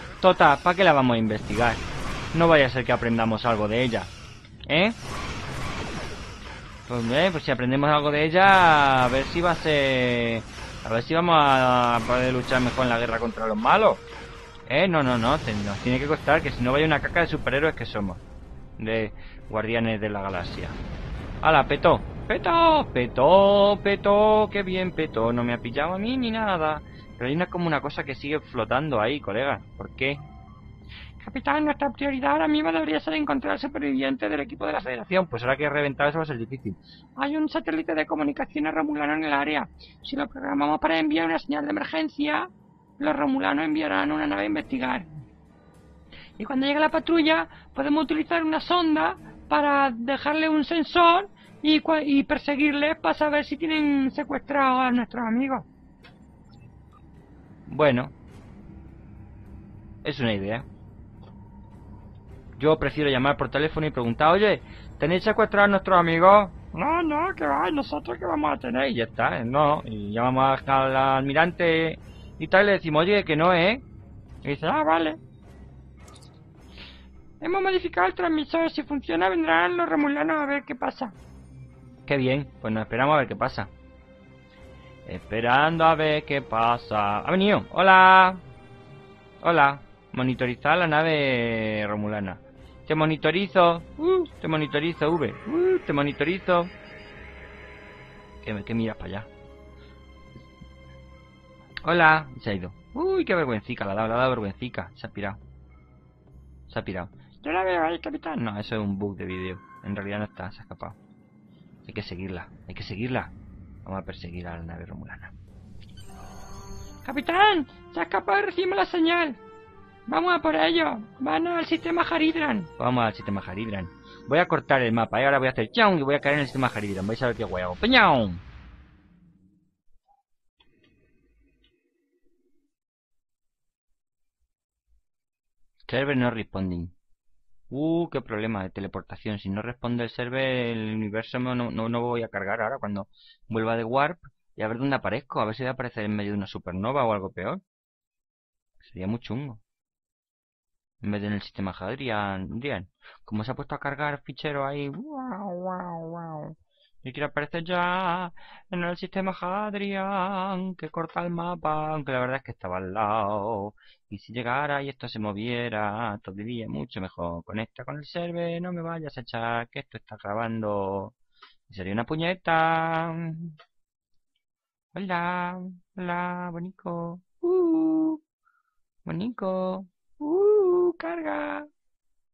Tota, ¿para qué la vamos a investigar? No vaya a ser que aprendamos algo de ella. ¿Eh? Pues, eh, pues si aprendemos algo de ella, a ver si va a ser... A ver si vamos a poder luchar mejor en la guerra contra los malos. Eh, no, no, no, nos tiene que costar que si no vaya una caca de superhéroes que somos. De guardianes de la galaxia. ¡Hala, petó! ¡Petó! ¡Petó! ¡Petó! ¡Qué bien petó! No me ha pillado a mí ni nada. Pero hay una como una cosa que sigue flotando ahí, colega. ¿Por qué? Capitán, nuestra prioridad ahora mismo debería ser encontrar al superviviente del equipo de la Federación. Pues ahora que he reventado eso va a ser difícil. Hay un satélite de comunicaciones romulano en el área. Si lo programamos para enviar una señal de emergencia, los romulanos enviarán una nave a investigar. Y cuando llegue la patrulla, podemos utilizar una sonda para dejarle un sensor y, y perseguirles para saber si tienen secuestrados a nuestros amigos. Bueno, es una idea. Yo prefiero llamar por teléfono y preguntar, oye, ¿tenéis secuestrado a nuestros amigos? No, no, que va, nosotros que vamos a tener. Y ya está, no. Y llamamos al almirante y tal, y le decimos, oye, que no es. Y dice, ah, vale. Hemos modificado el transmisor, si funciona vendrán los remulanos a ver qué pasa. Qué bien, pues nos esperamos a ver qué pasa. Esperando a ver qué pasa. Ha venido. Hola. Hola. Monitorizar la nave romulana. Te monitorizo. Uh, te monitorizo, V. Uh, te monitorizo. Que, que miras para allá. Hola. Se ha ido. Uy, qué vergüencica. La ha dado, la ha dado vergüencica. Se ha pirado. Se ha pirado. Yo la veo ahí, capitán. No, eso es un bug de vídeo. En realidad no está, se ha escapado. Hay que seguirla. Hay que seguirla. Vamos a perseguir a la nave romulana. Capitán, se ha escapado y recibimos la señal. Vamos a por ello. Van al sistema Haridran. Vamos al sistema Haridran. Voy a cortar el mapa y ahora voy a hacer chao y voy a caer en el sistema Haridran. Vais a ver qué huevo. ¡Peñao! Server no responding. Uh, qué problema de teleportación. Si no responde el server, el universo no, no, no voy a cargar ahora cuando vuelva de Warp y a ver dónde aparezco. A ver si voy a aparecer en medio de una supernova o algo peor. Sería muy chungo. En vez de en el sistema Hadrian. Como se ha puesto a cargar fichero ahí. Wow, wow, wow. Y quiero aparecer ya en el sistema Hadrian que corta el mapa, aunque la verdad es que estaba al lado. Y si llegara y esto se moviera, todo iría mucho mejor. Conecta con el server, no me vayas a echar, que esto está grabando. Y sería una puñeta. Hola, hola, bonico. Uh, bonico. Uh, carga.